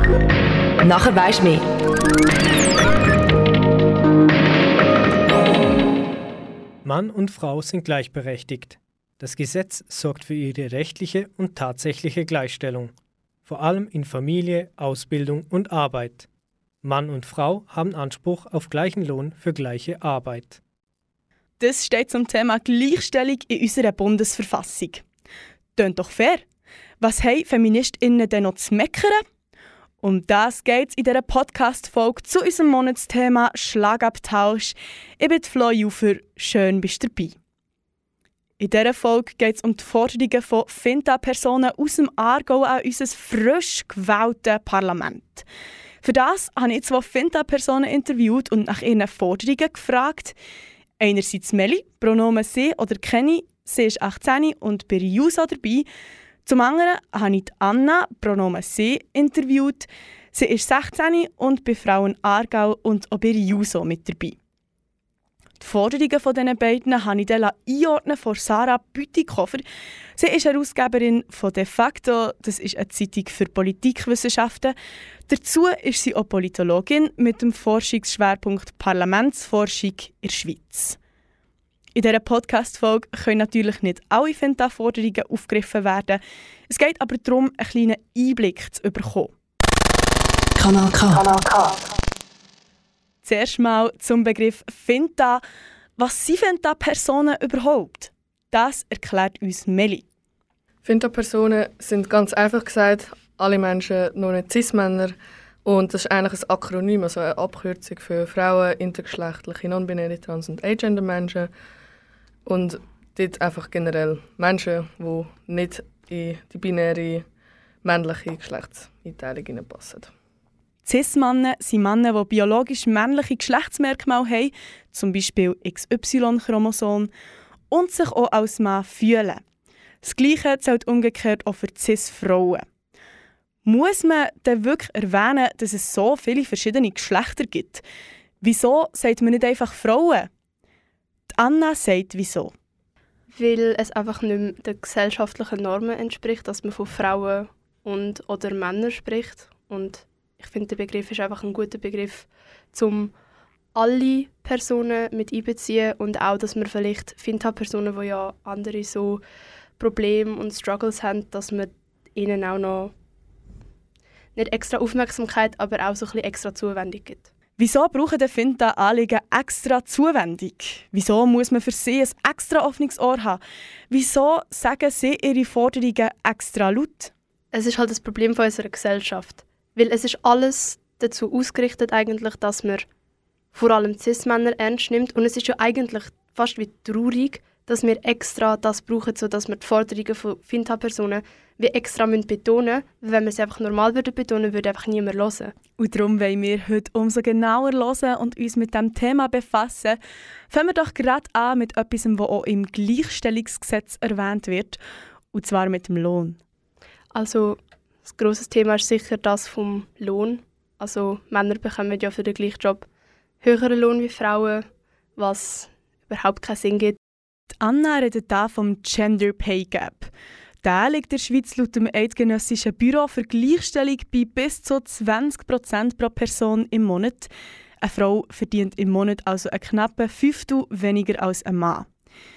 Nachher weisst mehr. Mann und Frau sind gleichberechtigt. Das Gesetz sorgt für ihre rechtliche und tatsächliche Gleichstellung, vor allem in Familie, Ausbildung und Arbeit. Mann und Frau haben Anspruch auf gleichen Lohn für gleiche Arbeit. Das steht zum Thema Gleichstellung in unserer Bundesverfassung. Tönt doch fair. Was haben FeministInnen denn noch zu meckern? Um das geht es in dieser Podcast-Folge zu unserem Monatsthema Schlagabtausch. Ich bin Flo Jufer, schön bist du dabei. In dieser Folge geht es um die Forderungen von Finta-Personen aus dem Aargau an unser frisch gewähltes Parlament. Für das habe ich zwei Finta-Personen interviewt und nach ihren Forderungen gefragt. Einerseits Melli, Pronomen sie oder kenne sie ist 18 und bei JUSA dabei. Zum anderen habe ich Anna, Pronomen sie, interviewt. Sie ist 16 und bei Frauen Aargau und auch bei JUSO mit dabei. Die Forderungen von diesen beiden habe ich dann einordnen von Sarah Bütikofer. Sie ist Herausgeberin von De facto, das ist eine Zeitung für Politikwissenschaften. Dazu ist sie auch Politologin mit dem Forschungsschwerpunkt Parlamentsforschung in der Schweiz. In dieser Podcast-Folge können natürlich nicht alle Fenta-Forderungen aufgegriffen werden. Es geht aber darum, einen kleinen Einblick zu bekommen. Kanal K. Kanal K. Zuerst mal zum Begriff Finta. Was sind Finta-Personen überhaupt? Das erklärt uns Meli. Finta-Personen sind ganz einfach gesagt alle Menschen, nur nicht Cis-Männer. Und das ist eigentlich ein Akronym, also eine Abkürzung für Frauen, intergeschlechtliche, non-binäre, trans- und agender-Menschen. Und dort einfach generell Menschen, die nicht in die binäre männliche Geschlechtseinteilung passen. Cis-Männer sind Männer, die biologisch männliche Geschlechtsmerkmale haben, zum Beispiel XY-Chromosom, und sich auch als Mann fühlen. Das Gleiche zählt umgekehrt auch für Cis-Frauen. Muss man denn wirklich erwähnen, dass es so viele verschiedene Geschlechter gibt? Wieso sagt man nicht einfach Frauen? Anna sagt wieso. Weil es einfach nicht mehr den gesellschaftlichen Normen entspricht, dass man von Frauen und oder Männern spricht. Und ich finde, der Begriff ist einfach ein guter Begriff, um alle Personen mit einbeziehen und auch, dass man vielleicht findet Personen, die ja andere so Probleme und Struggles haben, dass man ihnen auch noch nicht extra Aufmerksamkeit, aber auch so ein bisschen extra Zuwendung gibt. Wieso brauchen die Finta-Anliegen extra Zuwendung? Wieso muss man für sie ein extra offenes haben? Wieso sagen sie ihre Forderungen extra laut? Es ist halt das Problem von unserer Gesellschaft. Weil es ist alles dazu ausgerichtet, eigentlich, dass man vor allem Cis-Männer ernst nimmt. Und es ist ja eigentlich fast wie traurig, dass wir extra das brauchen, sodass wir die Forderungen von Finta-Personen wie extra betonen müssen. Wenn wir sie einfach normal würden betonen, würde einfach niemand hören. Und darum wollen wir heute umso genauer hören und uns mit dem Thema befassen. Fangen wir doch gerade an mit etwas, was auch im Gleichstellungsgesetz erwähnt wird, und zwar mit dem Lohn. Also, das grosse Thema ist sicher das vom Lohn. Also, Männer bekommen ja für den gleichen Job höheren Lohn wie Frauen, was überhaupt keinen Sinn gibt. Anna redet hier vom Gender Pay Gap. Der liegt der Schweiz laut dem Eidgenössischen Büro für Gleichstellung bei bis zu 20% pro Person im Monat. Eine Frau verdient im Monat also ein knappe Fünftel weniger als ein Mann.